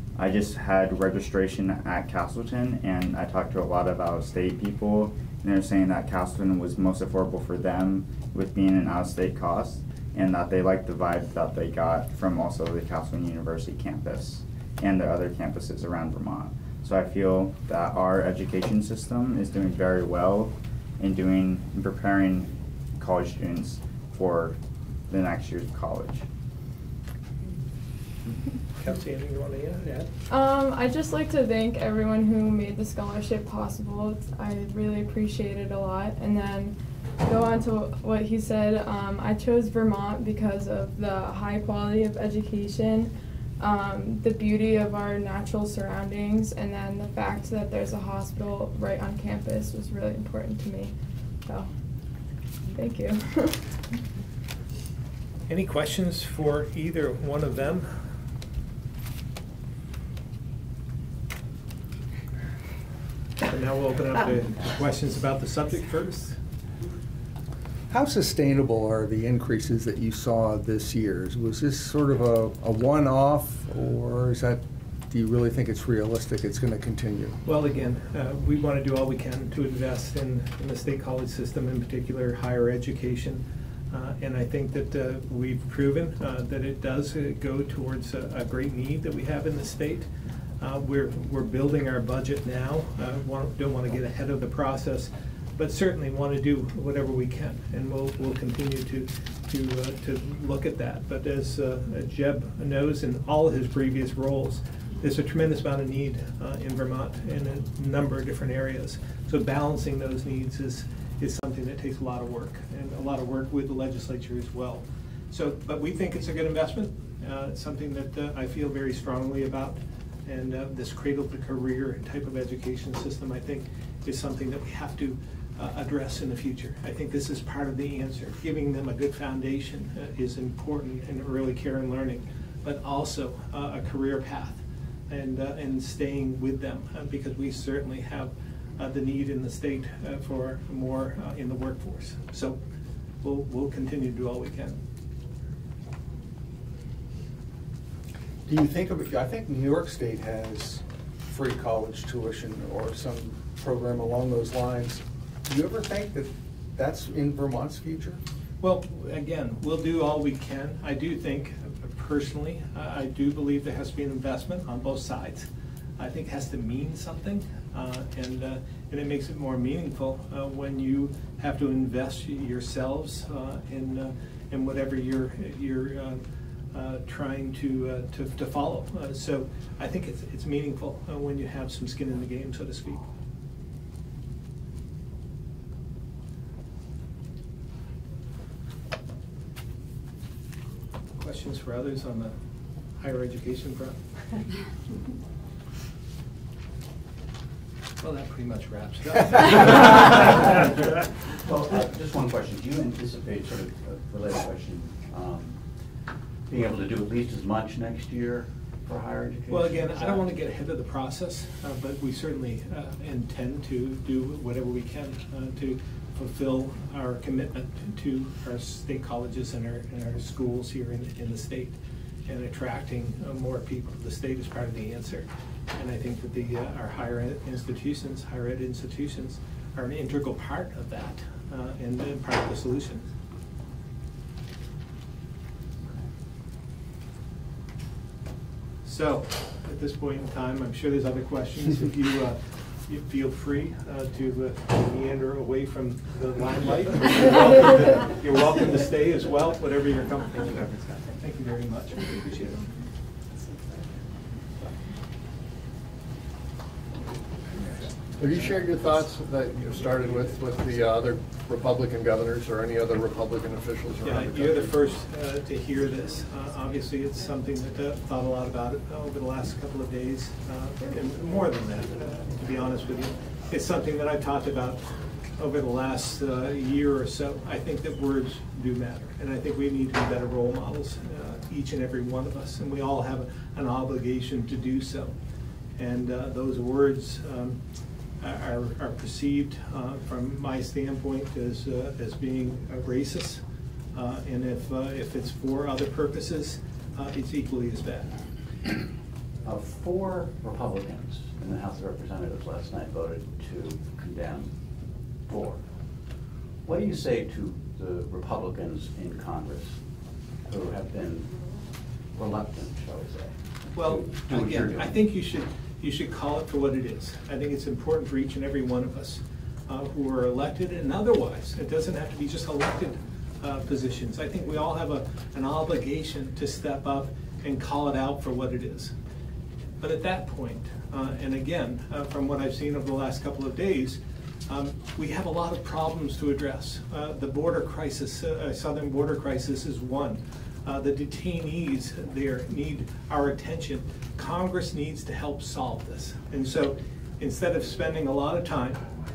I just had registration at Castleton and I talked to a lot of out of state people and they're saying that Castleton was most affordable for them with being an out of state cost and that they liked the vibe that they got from also the Castleton University campus and the other campuses around Vermont. So I feel that our education system is doing very well in doing in preparing college students for the next years college. Kelsey, anything you want to add? Um, I'd just like to thank everyone who made the scholarship possible. I really appreciate it a lot. And then go on to what he said. Um, I chose Vermont because of the high quality of education, um, the beauty of our natural surroundings, and then the fact that there's a hospital right on campus was really important to me. So, thank you. Any questions for either one of them? Now we'll open up to questions about the subject first. How sustainable are the increases that you saw this year? Was this sort of a, a one-off, or is that, do you really think it's realistic it's gonna continue? Well, again, uh, we want to do all we can to invest in, in the state college system, in particular, higher education. Uh, And I think that uh, we've proven uh, that it does uh, go towards a, a great need that we have in the state. Uh, We're, we're building our budget now, uh, want- don't want to get ahead of the process, but certainly want to do whatever we can. And we'll, we'll continue to, to, uh, to look at that. But as uh, Jeb knows in all his previous roles, there's a tremendous amount of need uh, in Vermont in a number of different areas. So balancing those needs is, is something that takes a lot of work, and a lot of work with the legislature as well. So, but we think it's a good investment, uh, it's something that I feel very strongly about. And uh, this cradle to career and type of education system, I think, is something that we have to uh, address in the future. I think this is part of the answer. Giving them a good foundation uh, is important in early care and learning, but also uh, a career path and, uh, and staying with them, uh, because we certainly have uh, the need in the state for more in the workforce. So we'll, we'll continue to do all we can. Do you think of, I think New York State has free college tuition or some program along those lines. Do you ever think that that's in Vermont's future? Well, again, we'll do all we can. I do think, uh, personally, I do believe there has to be an investment on both sides. I think it has to mean something, uh, and, uh, and it makes it more meaningful uh, when you have to invest yourselves uh, in, uh, in whatever you're, you're uh, trying to, uh, to, to follow. Uh, So I think it's, it's meaningful uh, when you have some skin in the game, so to speak. Questions for others on the higher education front? Well, that pretty much wraps it up. Well, uh, just one question. Do you anticipate, sort of a related question, um, being able to do at least as much next year for higher education? Well, again, I don't want to get ahead of the process, uh, but we certainly uh, intend to do whatever we can uh, to fulfill our commitment to our state colleges and our, and our schools here in, in the state and attracting uh, more people to the state is part of the answer. And I think that the, uh, our higher ed institutions, higher ed institutions are an integral part of that uh, and and part of the solution. So, at this point in time, I'm sure there's other questions. If you, uh, you feel free uh, to uh, meander away from the limelight. You're welcome to- You're welcome to stay as well, whatever you're comfortable with. Thank you very much. We Appreciate it. Have you shared your thoughts that you started with, with the other Republican governors or any other Republican officials Yeah, around the you're the first uh, to hear this. Uh, Obviously, it's something that uh, thought a lot about it over the last couple of days, uh, and more than that, uh, to be honest with you. It's something that I've talked about over the last uh, year or so. I think that words do matter, and I think we need to be better role models, uh, each and every one of us, and we all have an obligation to do so. And uh, those words um, are are perceived, uh, from my standpoint, as, uh, as being racist. Uh, And if, uh, if it's for other purposes, uh, it's equally as bad. Uh, Four Republicans in the House of Representatives last night voted to condemn four. What do you say to the Republicans in Congress who have been reluctant, shall we say? Well, to do what you're again, I think you should, you should call it for what it is. I think it's important for each and every one of us uh, who are elected and otherwise. It doesn't have to be just elected uh, positions. I think we all have a, an obligation to step up and call it out for what it is. But at that point, uh, and again, uh, from what I've seen over the last couple of days, um, we have a lot of problems to address. Uh, The border crisis, uh, southern border crisis is one. Uh, The detainees there need our attention. Congress needs to help solve this. And so, instead of spending a lot of time